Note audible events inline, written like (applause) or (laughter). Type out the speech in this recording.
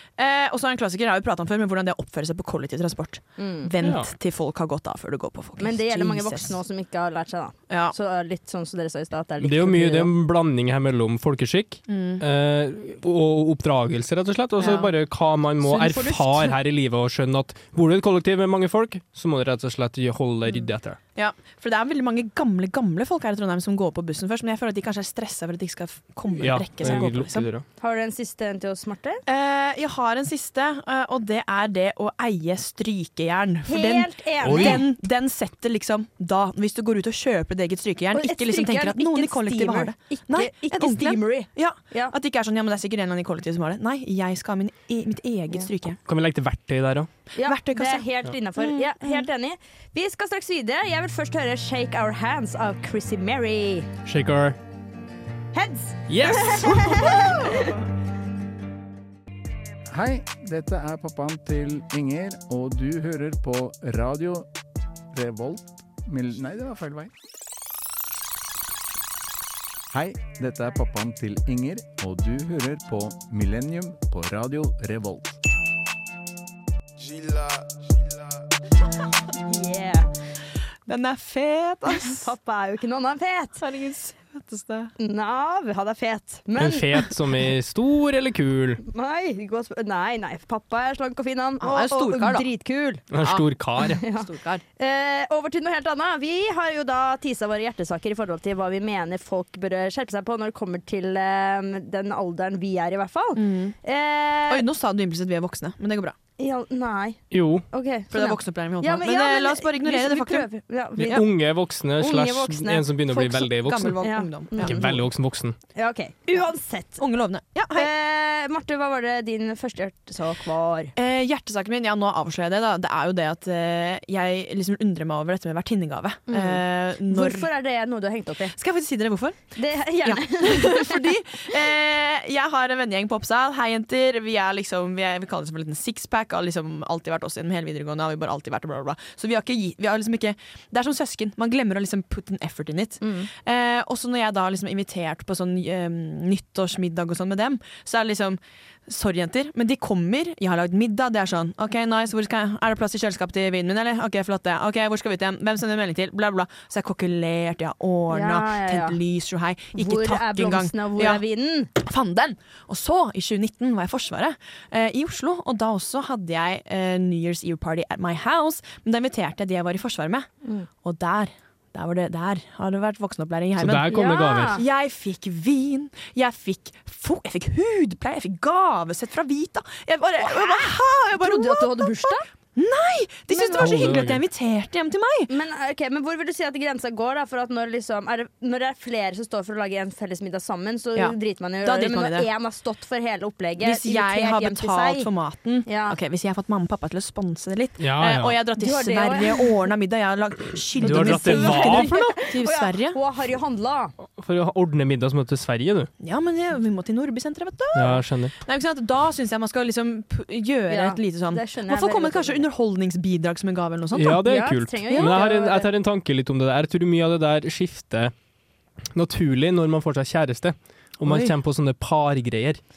Eh, og så er det en klassiker, jeg har jo pratet om før, men hvordan det er å oppføre seg på kollektivtransport. Vent Ja. til folk har gått av før du går på, folkens. Mm. Men det gjelder mange Jesus. voksne også som ikke har lært seg, da. Ja. Så eh, litt sånn som dere sa i stad. at litt Det er jo mye, det er kultur, en blanding her mellom folkeskikk Mm. eh, og oppdragelse, rett og slett. Og så Ja. bare hva man må Sunn fornuft. erfare her i livet og skjønne at bor du i et kollektiv med mange folk, så må du rett og slett holde deg ryddig etter. Ja, for det er veldig mange gamle gamle folk her i Trondheim som går på bussen først, men jeg føler at de kanskje er stressa for at de ikke skal f- komme Ja, rekke seg å gå på. lukke Liksom. døra. og- Har du en siste en til oss, Marte? Eh, jeg har en siste, eh, og det er det å eie strykejern. For den, Helt enig! den, den setter liksom da, hvis du går ut og kjøper ditt eget strykejern. Og et Ikke liksom tenker strykejern, at noen ikke i kollektivet har steamer. det. Ikke, Nei, ikke en ordentlig en. steamery. Ja, Ja. At det ikke er sånn ja, men det er sikkert en eller annen i kollektivet som har det. Nei, jeg skal ha min e mitt eget strykejern. Kan vi legge til verktøy der òg? Ja, det Verktøykasse. Mm. er helt innafor. Ja, helt enig. Vi skal straks videre. Jeg vil først høre 'Shake Our Hands' av Chrissy Mary. Shaker. Heads! Yes! Hei, dette er pappaen til Inger, og du hører på Radio Revolt. Mil- Nei, det var feil vei. Hei, dette er pappaen til Inger, og du hører på Millennium på Radio Revolt. Yeah. Den er fet, ass! Pappa er jo ikke noen annen fet. (laughs) Herregud, søteste. Nav, han er fet. Men En fet som er stor eller kul. nei, godt sp- nei, nei. Pappa er slank og fin, han. Han er Og- og- storkar, da. og Dritkul. En stor kar. ja. Storkar. Eh, over til noe helt annet. Vi har jo da tisa våre hjertesaker i forhold til hva vi mener folk bør eh, skjerpe seg på når det kommer til eh, den alderen vi er i, hvert fall. Eh, Mm. Oi, nå sa du impulsivt vi er voksne, men det går bra. Ja, nei. Jo. OK. For det sånn, er ja. voksenopplæring vi holder Ja, på men- med. Men, ja, eh, men la oss bare ignorere hvis det vi faktum. prøver- Ja, vi, ja. Unge voksne Unge slash voksne. en som begynner å bli Folk som- veldig voksen. Gammel vok- Ja. ungdom. Mm. Ikke veldig voksen voksen. OK. Uansett. Unge lovende. Ja, hei. Eh, Marte, hva var det din første hjertesak var? Eh, hjertesaken min, ja nå avslører jeg det, da. Det er jo det at eh, jeg liksom undrer meg over dette med vertinnegave. Eh, når Mm. Hvorfor er det noe du har hengt opp i? Skal jeg faktisk si dere hvorfor? Det, (laughs) gjerne. (laughs) Fordi eh, jeg har en vennegjeng på Oppsal. Hei, jenter. Vi, er liksom, vi, er, vi kaller det som en liten sixpack. Har liksom alltid vært oss gjennom hele videregående. Har vi bare alltid vært bla, bla, bla. Så vi har ikke, gi- vi har liksom ikke Det er som søsken. Man glemmer å liksom put an effort in it. Mm. Eh, også når jeg da har liksom invitert på sånn eh, nyttårsmiddag og sånn med dem, så er det liksom Sorry, jenter, men de kommer. Jeg har lagd middag. Det er sånn OK, nice. Hvor skal jeg? Er det plass i kjøleskapet til vinen min, eller? OK, flott det. Ok, Hvor skal vi ut igjen? Hvem sender melding til? Bla, bla. Så jeg har kokkelert, jeg har ordna, Ja, ja, ja. tent lys, jo hei. Ikke hvor er takk engang. blomstene, og hvor Ja, er vinen? fanden! Og så, i 2019, var jeg i Forsvaret eh, i Oslo. Og da også hadde jeg eh, New Year's Eve party at my house. Men da inviterte jeg de jeg var i Forsvaret med. Mm. Og der, der, var det, der har det vært voksenopplæring i Så heimen. der kom det Ja. gaver. Jeg fikk vin, jeg fikk, fo jeg fikk hudpleie, jeg fikk gavesett fra Vita. Jeg bare, jeg bare, hæ? jeg bare Trodde du at du hadde bursdag? De syntes det var Å, så det var hyggelig at jeg gøy. inviterte hjem til meg. Men, eh, ok, men hvor vil du si at grensa går? da? For at når, liksom, er det, når det er flere som står for å lage en felles middag sammen, så Ja. driter man i å Da gjøre det. driter Men man i når det. én har stått for hele opplegget Hvis jeg har betalt for maten Ja. Ok, Hvis jeg har fått mamma og pappa til å sponse det litt, Ja, eh, ja. og jeg har dratt til Du har det også, Sverige (laughs) ja. og ordna middag Jeg har lagd kylling Du har med dratt til hva sider for (laughs) noe? Til Å ja, Sverige. Og Harry handla! For å ordne middag som er til Sverige, du. Ja, men jeg, vi må til Nordbysenteret, vet du. Ja, jeg skjønner. Nei, ikke sant? Da syns jeg man skal liksom p gjøre Ja, et lite sånn det skjønner jeg Man får veldig komme godt kanskje over. underholdningsbidrag som en gave eller noe sånt. Ja, det er Ja, kult. trenger Men jo jeg, ikke har en, å- jeg tar en tanke litt om det der. Jeg tror mye av det der skifter naturlig når man får seg kjæreste. Og man Oi. kommer på sånne pargreier.